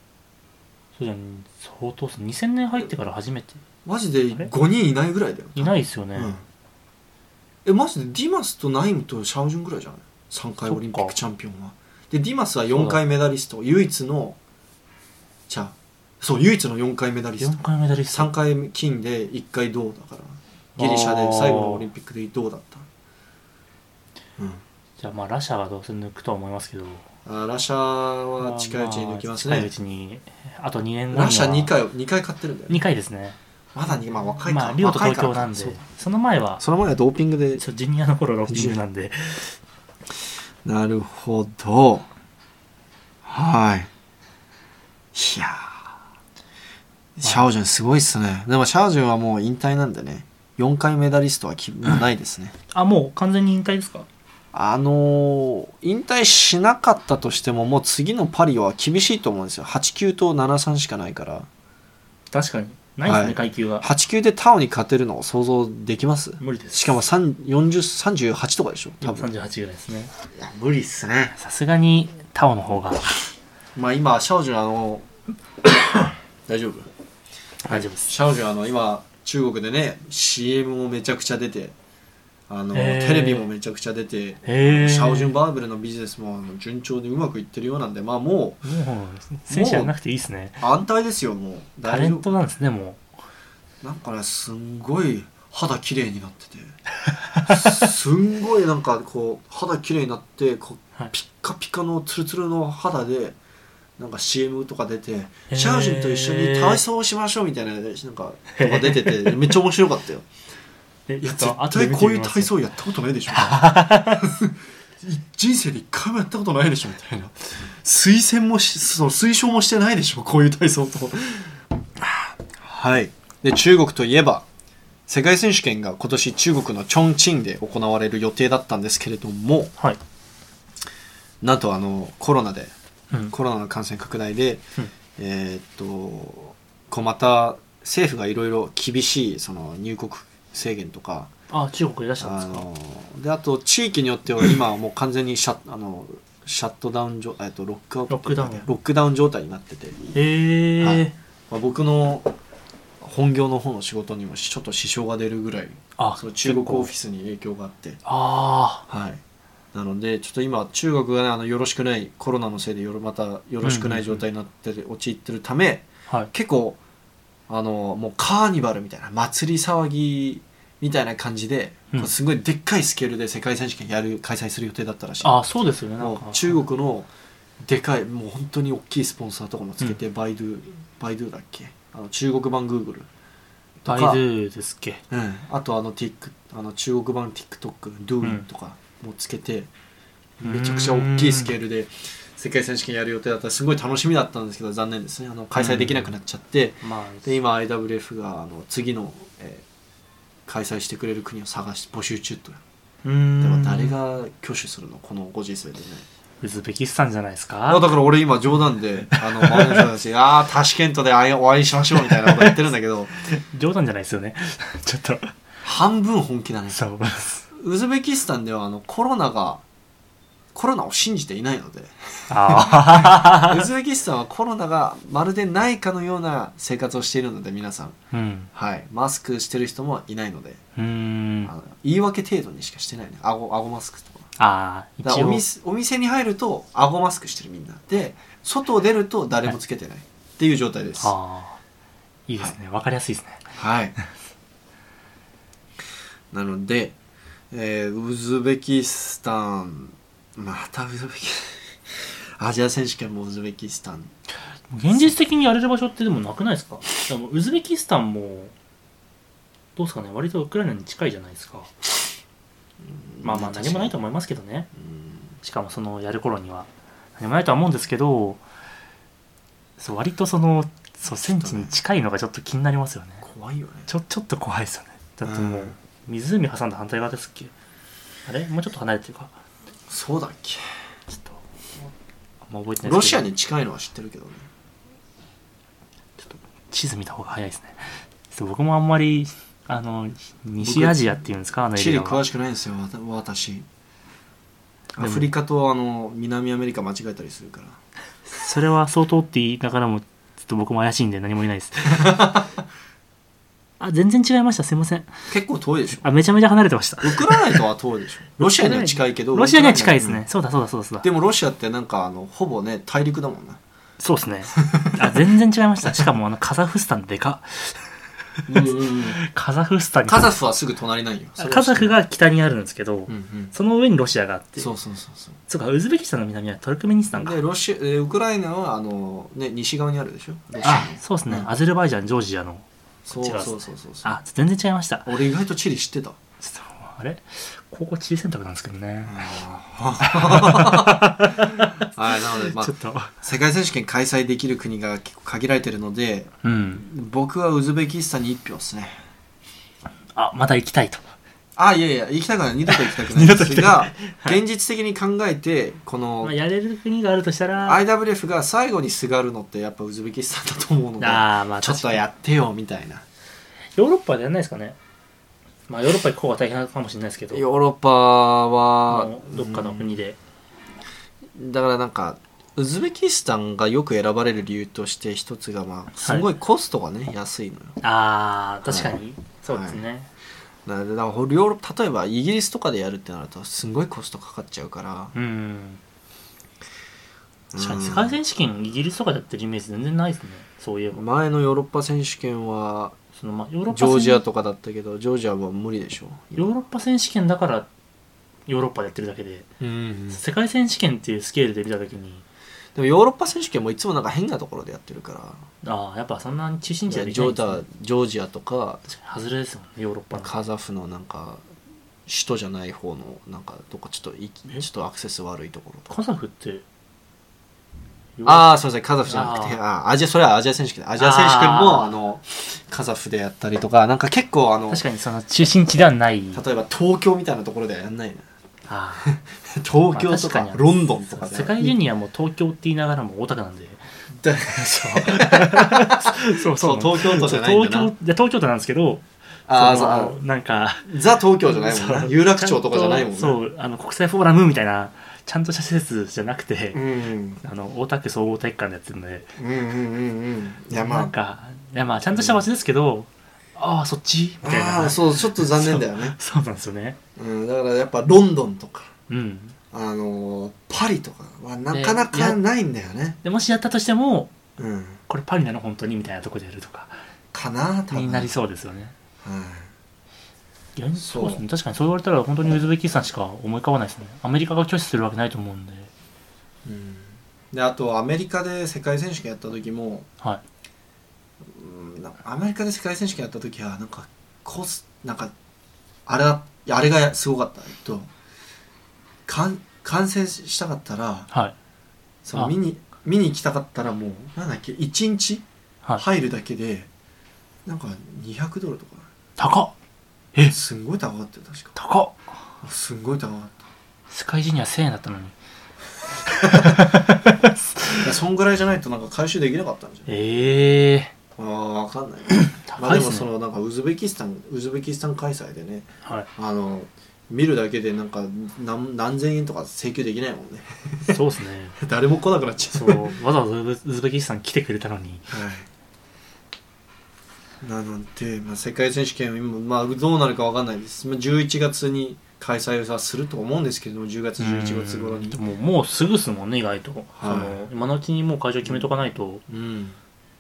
そうじゃん相当っす2000年入ってから初めてマジであれ5人いないぐらいだよいないですよね、うん、えマジでディマスとナイムとシャオジュンぐらいじゃない3回オリンピックチャンピオンはでディマスは4回メダリスト唯一のじゃあそう唯一の4回メダリス4ト回メダリスト3回金で1回銅だからギリシャで最後のオリンピックで銅だったうんじゃあまあラシャがどうせ抜くとは思いますけどあラシャは近いうちに抜きますね、近いうちにあと2年後にはラシャ2回二回勝ってるんだよね二回ですねまだにまあ若いからまあリオと若い東から京なんでそそうの前はその前はドーピングでそうジュニアの頃ロッピングなんでなるほど。はい。いやーシャオジュンすごいっすね。でもシャオジュンはもう引退なんでね。4回メダリストはきもうないですね。あもう完全に引退ですかあのー引退しなかったとしても、もう次のパリは厳しいと思うんですよ。8級と7、3しかないから。確かにないですね、はい階級は8級でタオに勝てるのを想像できます無理ですしかも3 40 38とかでしょ多分。 38ぐらいですね無理っすね。さすがにタオの方がまあ今、シャオジュンあの、 大丈夫大丈夫ですシャオジュンあの今中国でね CM もめちゃくちゃ出てあのへーテレビもめちゃくちゃ出てへえシャオジュン・バーベルのビジネスもあの順調にうまくいってるようなんでまあもうもう選手じゃなくていいですね安泰ですよもうタレントなんですねもなんかねすんごい肌綺麗にな っててすんごいなんかこう肌綺麗になってこうはいピッカピカのツルツルの肌でなんか CM とか出てーシャオジュンと一緒に体操をしましょうみたいななんかとか出ててめっちゃ面白かったよういいや絶対こういう体操やったことないでしょ人生で一回もやったことないでしょみたいな推薦もしその推奨もしてないでしょこういう体操とはいで中国といえば世界選手権が今年中国のチョンチンで行われる予定だったんですけれどもはい、なんとあのコロナでうん、コロナの感染拡大で、うんえーっとこうまた政府がいろいろ厳しいその入国制限とかあ中国いらっしゃったんであすかのであと地域によっては今はもう完全にシャ ッあのシャットダウン状えっとロックアウトロックダウンロックダウン状態になってて、へえ、はいまあ、僕の本業の方の仕事にもちょっと支障が出るぐらいあその中国オフィススに影響があってあはいなのでちょっと今中国が、ね、あのよろしくないコロナのせいでよろまたよろしくない状態になってる、陥ってるためあはい結構あのもうカーニバルみたいな祭り騒ぎみたいな感じで、うんこうすごいでっかいスケールで世界選手権やる開催する予定だったらしいあそうですよねなんもかう中国のでかいもう本当に大きいスポンサーとかもつけて、バイドゥバイドゥだっけあの中国版グーグルとバイか、ドゥですっけうん、あとあのティックあの中国版 TikTok ドゥーンとかもつけて、めちゃくちゃ大きいスケールで世界選手権やる予定だったらすごい楽しみだったんですけど残念ですねあの開催できなくなっちゃって、まで今 IWF があの次の、えー開催してくれる国を探して募集中とあ、うんでも誰が挙手するのこのご時世でねウズベキスタンじゃないですあだか。から俺今冗談であ の周りの人たちに「ああタシケントで会いお会いしましょう」みたいなこと言ってるんだけ ど冗談じゃないですよね。 ちょっと、半分本気だねそう。ウズベキスタンではあのコロナがコロナを信じていない のであウズベキスタンはコロナがまるでないかのような生活をしているので皆さん、あ。うん。はい、マスクしてる人もいないので、うーん。ああの言い訳程度にしかしてないね顎顎マスクとかあー、だか一らお応。店お店に入ると顎マスクしてるみんなで外を出ると誰もつけてないっていう状態です、ああ。いいですね。わかりやすいですね。はい。 なので、えーウズベキスタン、またウズベキ、 アジア選手権もウズベキスタン。現実的にやれる場所ってでもなくないですかでもウズベキスタンも、どうですかね割とウクライナに近いじゃないですか。まあまあ何もないと思いますけどね。うんしかもそのやる頃には何もないとは思うんですけどそう割とそのそう戦地に近いのがちょっと気になりますよね怖いよね。ちょちょっと怖いですよねだってもううん湖挟んだ反対側ですっけあれもうちょっと離れてるかそうだっけちょっとあんま覚えてないロシアにに近いのは知ってるけどね。地図見た方が早いですねちょっと僕もあんまりあの西アジアっていうんですかあのエチリリア詳はしくないんですよ、わた私。もアフリカとあの南アメリカ間違えたりするから。それは相当って言いながらもちょっと僕も怪しいんで何も言えないです あ全然違いましたすいません結構遠いでしょ。あめちゃめちゃ離れてましたウクライナとは遠いでし ょ。ロシアには近いけど。ロシアには近いでウすクライナね。そうだそうだそうだそうだで。もロシアってなんかあのほぼね大陸だもんなそうですね。あ、全然違い ました。しかも、あの、カザフスタンでかっ。カザフスタンに。 カザフはすぐ隣なんよそれはカザフが北にあるんですけど、うんうんその上にロシアがあって。そうそうそうそうそうか、ウズベキスタンの南はトルクメニスタンかで。ロシアえーウクライナはあの、ね、西側にあるでしょロシアあの、そうですね、んアゼルバイジャン、ジョージアの。そう違うそうっすそうねそうそうあ、全然違いました。俺意外とチリ知ってたちょっと、あれ高校地理選択なんですけどね。はいなので、まあちょ、っと。世界選手権開催できる国が結構限られてるのでうん。僕はウズベキスタンに1票ですねあ、また行きたいと。あいやいや行きたくない二度と行きたくない 二で度と行きすたくがな、現実的に考えてこの、まあ、やれる国があるとしたら、あ IWF が最後にすがるのってやっぱウズベキスタンだと思うのであー、まあ、ちょっとやってよみたいなヨーロッパでやんないですかね。まあ、ヨーロッパ行く方が大変かもしれないですけど。ヨーロッパはもうどっかの国で、うんだからなんかウズベキスタンがよく選ばれる理由として一つがまあすごいコストがね、安いのよああ確かに、そうですね、なだからヨーロッパ例えばイギリスとかでやるってなるとすごいコストかかっちゃうからうん確かうんに世界選手権イギリスとかでやってるイメージ全然ないですねそういえば、前のヨーロッパ選手権はそのまあヨーロッパジョージア選とかだったけどジョージアは無理でしょヨーロッパ選手権だからヨーロッパでやってるだけで、うん世界選手権っていうスケールで見た時にでもヨーロッパ選手権もいつもなんか変なところでやってるからああやっぱそんなに中心地ジはョできなーいんです、ダね、ジョージアとか確かに外れですもんねヨーロッパのカザフのなんか首都じゃない方のなんかどっかちょっといちょえっとアクセス悪いところとかカザフってああすいませんカザフじゃなくてあーアジアそれはアジア選手権アジア選手権もあーあのカザフでやったりとかなんか結構あの確かにその中心地ではない例えば東京みたいなところではやんないなああ 東京とかまあ確かにロンドンとかで世界ジュニアも東京って言いながらも大高なんでだそう そう東京都じゃないんだ東な京いや東京都なんですけどあーそのそうなんかザ東京じゃないもんなそう有楽町とかじゃないもんなちゃんとそうあの国際フォーラムみたいなちゃんとした施設じゃなくて、うんあの大田区総合体育館でやってるのでうんうんうんうんいやなんまあかいやまあちゃんとした場所ですけど、ああそっちみたいあなあそうそうちょっと残念だよねなんですよねうんだからやっぱロンドンとかうんあのーパリとかはなかなかないんだよね。でもしやったとしてもうん、これパリなの本当にみたいなとこでやるとかかな多分になりそうですよねはいいやそうそうですね確かにそう言われたら本当にウズベキスタンしか思い浮かばないですねアメリカが拒否するわけないと思うんでうん、であとアメリカで世界選手権やった時も、はいうん、なんかアメリカで世界選手権やった時はなんかコスなんかあれだあれがすごかった。えっとかん観戦したかったらはいそのあ見に見に行きたかったらもうなんだっけ1日はい入るだけでなんか200ドルとか高っえすんごい高かったよ確か高っすんごい高かったスカイジュニア1000円だったのにいやそんぐらいじゃないとなんか回収できなかったんじゃないええああ分かんないま高あいでっもすそね、のなんかウズベキスタンウズベキスタン開催でねはあの見るだけでなんか何何千円とか請求できないもんねい、そうですね 誰も来なくなっちゃそううわざわざウズベキスタン来てくれたのにはい、なので、まあ、世界選手権は今、まあ、どうなるかわかんないです、まあ、11月に開催をさすると思うんですけども10月11月頃にで、ももうすぐっすもんね意外と、はいその今のうちにもう会場決めとかないと、うん